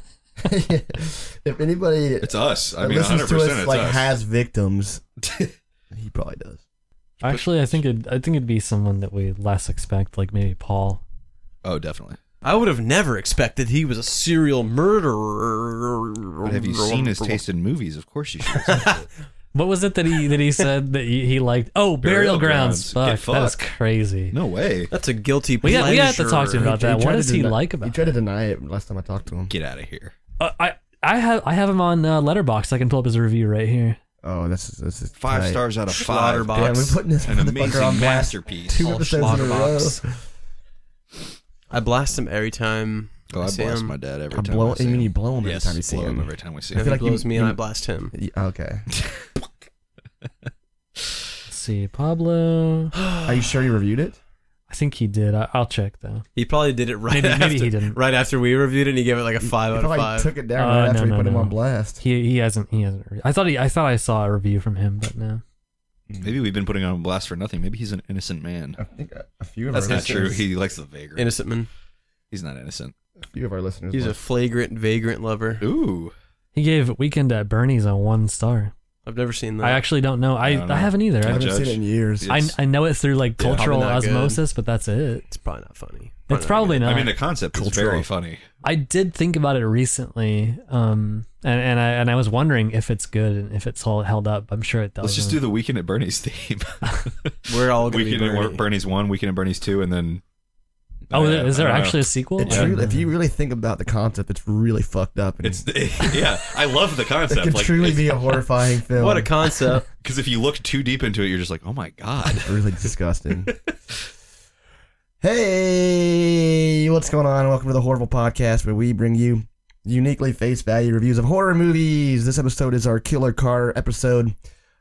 if anybody It's us. I that mean, 100% listens to us it's like us. has victims, he probably does. Actually, I think it. I think it'd be someone that we less expect, like maybe Paul. oh, definitely. I would have never expected he was a serial murderer. But have you seen his taste in movies? Of course you should. What was it that he that he said that he, he liked? Oh, Burial burial, grounds. Grounds. Fuck, Get that's fucked. crazy. no way. That's a guilty We pleasure. got- we got to talk to him about that. What tried does to he deny- like about He tried to deny it last time I talked to him. Get out of here. Uh, I I have I have him on uh, Letterbox. I can pull up his review right here. Oh, this is this is Five tight. stars out of five. Slaughterbox. Damn, we're putting this An motherfucker on amazing blast. masterpiece. Two All episodes in a row. Slaughterbox. I blast him every time. Oh, I see blast him. my dad every I time. blow. I I see mean, him. you blow him yes, every time you see blow him. him every time we see If he him. feel like you- blows me and you- I blast him. Y- Okay. Let's see, Pablo. Are you sure you reviewed it? I think he did. I, I'll check though. He probably did it right Maybe- after. maybe he didn't. Right after we reviewed it, and he gave it like a five you out of probably five. took it down Uh, right after no, we no, put him no. on blast. He he hasn't he hasn't. Re- I thought he I thought I saw a review from him, but no. Maybe we've been putting on blast for nothing. Maybe he's an innocent man. I think a, a few of That's our not listeners, true. He likes the vagrant. Innocent man. He's not innocent. a few of our listeners. He's a like- flagrant vagrant lover. Ooh. He gave Weekend at Bernie's a one star. I've never seen I that. actually don't know. I, I I, don't know. haven't either. I I, I've haven't judge. seen it in years. Yeah. I, It's- I know it through like Yeah. cultural Probably not good. osmosis, but that's it. It's probably not funny. It's probably good. not. I mean, the concept is Cultural. very funny. I did think about it recently, um, and, and I and I was wondering if it's good and if it's all held up. I'm sure it does. Let's just do the weekend at Bernie's theme. We're all gonna be weekend Bernie. at Bernie's one, weekend at Bernie's two, and then. Oh, I- is I there don't know. actually a sequel? It's I don't really, if know. you really think about the concept, it's really fucked up. And It's yeah. I love the it concept. could like, truly be a horrifying film. What a concept. because if you look too deep into it, you're just like, oh my god. really disgusting. hey, what's going on? Welcome to the Horrible Podcast, where we bring you uniquely face value reviews of horror movies. This episode is our Killer Car episode,